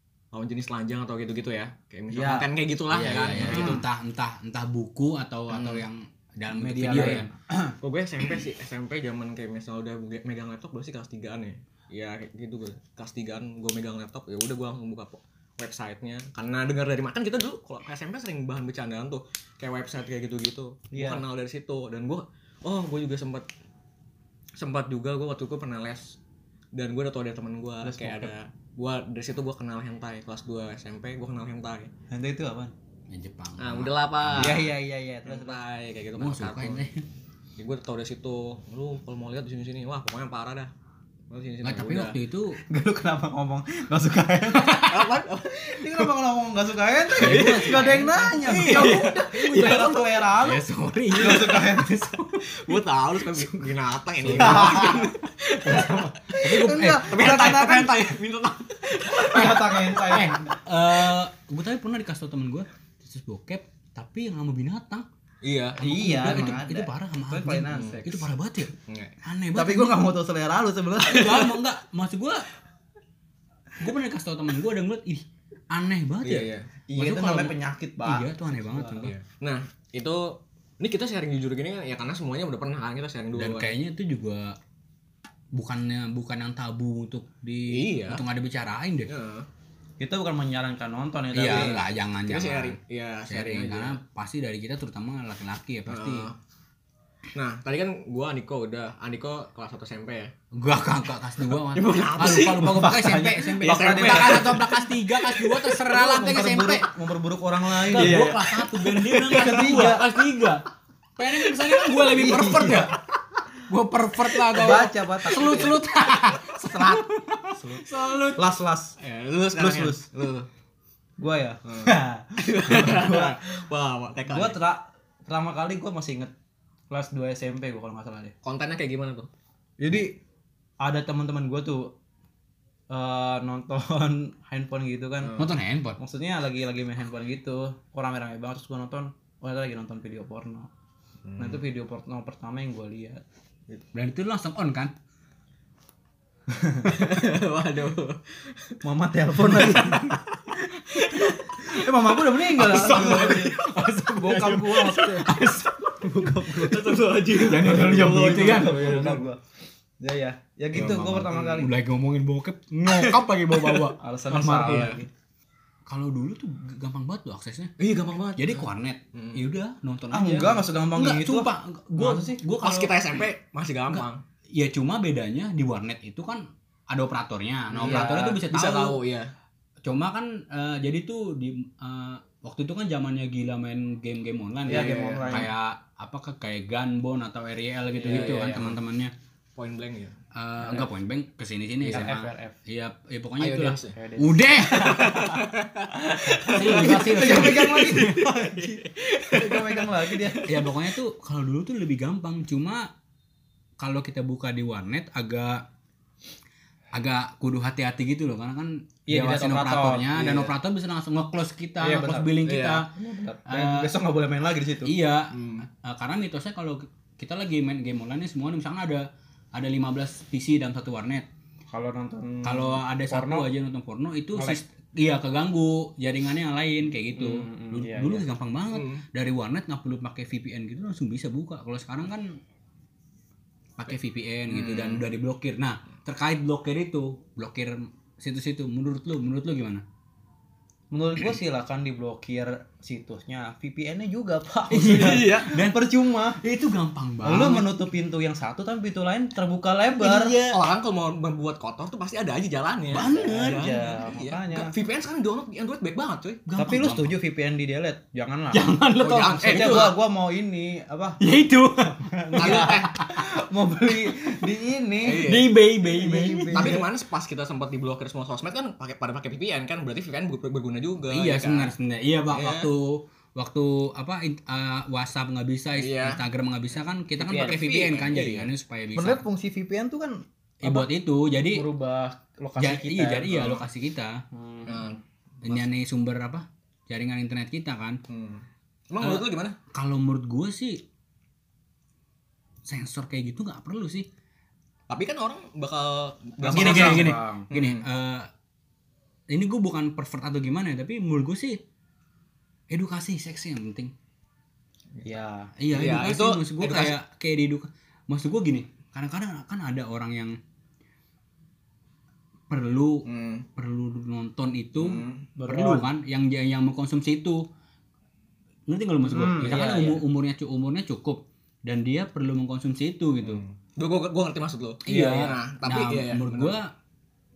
lawan jenis telanjang atau gitu-gitu ya kayak misalnya Iya. konten kayak gitulah iya, ya kan iya, Hmm. iya. gitu entah entah entah buku atau atau yang dalam bentuk Media video lain. ya. Kok gue SMP sih SMP zaman kayak misalnya udah gue megang laptop gue sih kelas 3an ya ya kayak gitu gue kelas 3an gue megang laptop ya udah gue langsung buka po- websitenya karena dengar dari makan kita dulu kalau SMP sering bahan bercandaan tuh kayak website kayak gitu-gitu Iya. gue kenal dari situ dan gue oh gue juga sempat sempat juga gue waktu itu pernah les dan gue udah tau dari temen gue Les kayak bokep. ada gue dari situ gue kenal hentai kelas 2 SMP gue kenal hentai Hentai itu apa? yang Ya, Jepang nah udahlah pak Iya iya iya iya. Terus terus. hentai kayak gitu Ah, Gua kan suka kartun. ini. ya, gue tau dari situ lu kalau mau lihat di sini sini wah pokoknya parah dah Lu sini sini Iya, Nggak, tapi waktu itu Gak lu kenapa ngomong gak suka hentai? apa Ini kenapa kalau ngomong gak suka hentai? Ya, gua suka Gak ada yang nanya. Ya udah, Iya. itu selera lu. ya sorry Gak suka hentai. gue tau lu suka binatang ini Eh, Enggak, tapi hentai tapi katakan hentai binatang kata hentai. eh eh, gua tapi pernah dikasih tau temen gua terus bokep tapi yang sama binatang iya Sama Iya, kuda, emang itu, ada. itu parah sama Tapi anjing. paling Hmm. asik. itu parah banget ya Enggak. aneh banget Iya, Tapi gue gak mau tau selera lu sebenarnya. enggak mau enggak maksud gua gua pernah dikasih tau temen gua ada ngeliat ih aneh banget iya ya iya Maksud itu kalau- namanya penyakit, iya Pak. tuh aneh banget sumpah. Iya. nah itu ini kita sharing jujur gini kan ya karena semuanya udah pernah kan kita sharing dulu dan kayaknya itu juga bukannya bukan yang tabu untuk di Iya. untuk nggak dibicarain deh Iya. Kita bukan menyarankan nonton ya, iya tapi nggak jangan kita jangan sharing iya sharing, sharing karena aja pasti dari kita terutama laki-laki ya pasti Heeh. nah tadi kan gue Aniko udah Aniko kelas 1 SMP ya Gua kakak kelas 2 Mas. Ya, Lupa bukan apa sih? Iya, lupa lupa gua SMP SMP. Fakta SMP. dia. Kelas atau kelas 3, kelas 2 terserah lah sampai ke SMP. memperburuk, memperburuk orang lain. Enggak, Iya, gua iya. kelas 1 dan dia bilang kelas 3, kelas 3. Pengen kesannya kan gua lebih pervert ya. Gua pervert lah gua. Iya. Baca, Pak. Selut-selut. Selat. Selut. Las las. eh, lu Lulus, sekarang ya? lulus. lu Gua ya. wah TK gua tra- pertama kali gua masih inget kelas 2 SMP gua kalau nggak salah deh. kontennya kayak gimana tuh Jadi ada teman-teman gua tuh eh, nonton handphone gitu kan. Nonton handphone. Maksudnya lagi lagi main handphone gitu. Kok rame-rame banget terus gua nonton. Oh, ternyata lagi nonton video porno. Nah, itu video porno pertama yang gua lihat. Dan itu langsung on kan? waduh Mama telepon lagi. eh mama gua udah meninggal. Bokap gua maksudnya. Bokap gua. Jangan jangan jam gitu Iya, kan. Bokap gua. Ya ya. Ya gitu gua pertama kali. Mulai ngomongin bokep, ngokap lagi bawa-bawa. Alasannya salah gitu. iya. lagi. Kalau dulu tuh gampang banget tuh aksesnya. iya gampang banget Jadi kornet, ya udah nonton Ah aja. enggak, enggak segampang Enggak, gitu. sumpah. Gua Masa sih? gua pas kalau kita SMP masih gampang ya cuma bedanya di warnet itu kan ada operatornya. Iya, Nah, operatornya tuh bisa, bisa tahu. tahu ya Cuma kan eh, jadi tuh di eh, waktu itu kan zamannya gila main game-game online Iya, kan. game online. Kayak apa kayak Gunbone atau RL gitu-gitu Iya, iya, kan iya. teman-temannya. point blank ya eh, enggak point bank ke sini sini Iya, SMA. FRF. Iya, ya pokoknya Ayo itulah. dance ya. Kayak dia. Udah. Serius, Pegang serius. pegang lagi. Pegang pegang lagi dia. ya pokoknya tuh kalau dulu tuh lebih gampang cuma kalau kita buka di warnet agak agak kudu hati-hati gitu loh karena kan Iya, diawasin dilihat operator. operatornya dan Iya. operator bisa langsung nge-close kita, Iya, nge-close benar. billing Iya. kita. Dan Eh, besok nggak boleh main lagi di situ. Iya. Hmm. Eh, karena mitosnya kalau kita lagi main game online nih semuanya misalnya ada ada 15 PC dalam satu warnet. Kalau nonton Kalau ada Hmm, porno. satu aja nonton porno itu Nge-lag. sis- iya keganggu jaringannya yang lain kayak gitu. Hmm, dulu iya, dulu iya. gampang banget Hmm. dari warnet nggak perlu pakai VPN gitu langsung bisa buka. Kalau sekarang kan pakai VPN gitu dan Hmm. udah diblokir. Nah, terkait blokir itu, blokir situs-situ menurut lu menurut lu gimana? menurut gua silakan diblokir situsnya, VPN-nya juga pak. Iya. Dan percuma. Itu gampang Lu menutup pintu yang satu tapi pintu lain terbuka lebar. Iya. Orang kalau mau membuat kotor tuh pasti ada aja jalannya. Banget. Jalannya. Iya, Iya. makanya. Nggak, VPN sekarang download di Android baik banget coy. Gampang, tapi lu gampang. setuju VPN di delete? Janganlah. Jangan lu Oh, tau. jangan. Eh, Maksudnya itu. gua gua mau ini apa? Ya itu. Lalu, eh, Mau beli di ini. Iya. Di eBay, eBay, eBay. tapi kemarin pas kita sempat diblokir semua sosmed kan pakai pada pakai VPN kan berarti VPN ber- berguna juga. ya Iya, kan? sebenarnya sebenarnya. Iya, Pak, Iya. waktu waktu apa in- eh, WhatsApp nggak bisa, Iya. Instagram nggak bisa kan kita kan VPN. pakai VPN kan Iya. jaringannya supaya bisa. Bener fungsi VPN tuh kan Ya, buat itu. Jadi merubah lokasi jadi kita. iya, jadi iya Oh. lokasi kita. Hmm. Nah, Ini sumber apa? Jaringan internet kita kan. hmm. Emang Eh. menurut lu gimana? Kalau menurut gue sih sensor kayak gitu nggak perlu sih. Tapi kan orang bakal bakal Gini, gini, bakal- gini. Bang. gini Hmm. eh, ini gue bukan pervert atau gimana ya tapi menurut gue sih edukasi seks yang penting Iya. iya Iya, edukasi itu maksud gue edukasi. kayak kayak dieduk maksud gue gini kadang-kadang kan ada orang yang perlu Hmm. perlu nonton itu Hmm. perlu Beron. kan yang yang mengkonsumsi itu ngerti nggak lu maksud gue Hmm, misalkan iya, iya. umur- umurnya cu- umurnya cukup dan dia perlu mengkonsumsi itu gitu Gue gua, gua ngerti maksud lo. Iya. Nah, Hmm. tapi nah, iya, iya, menurut benar. gue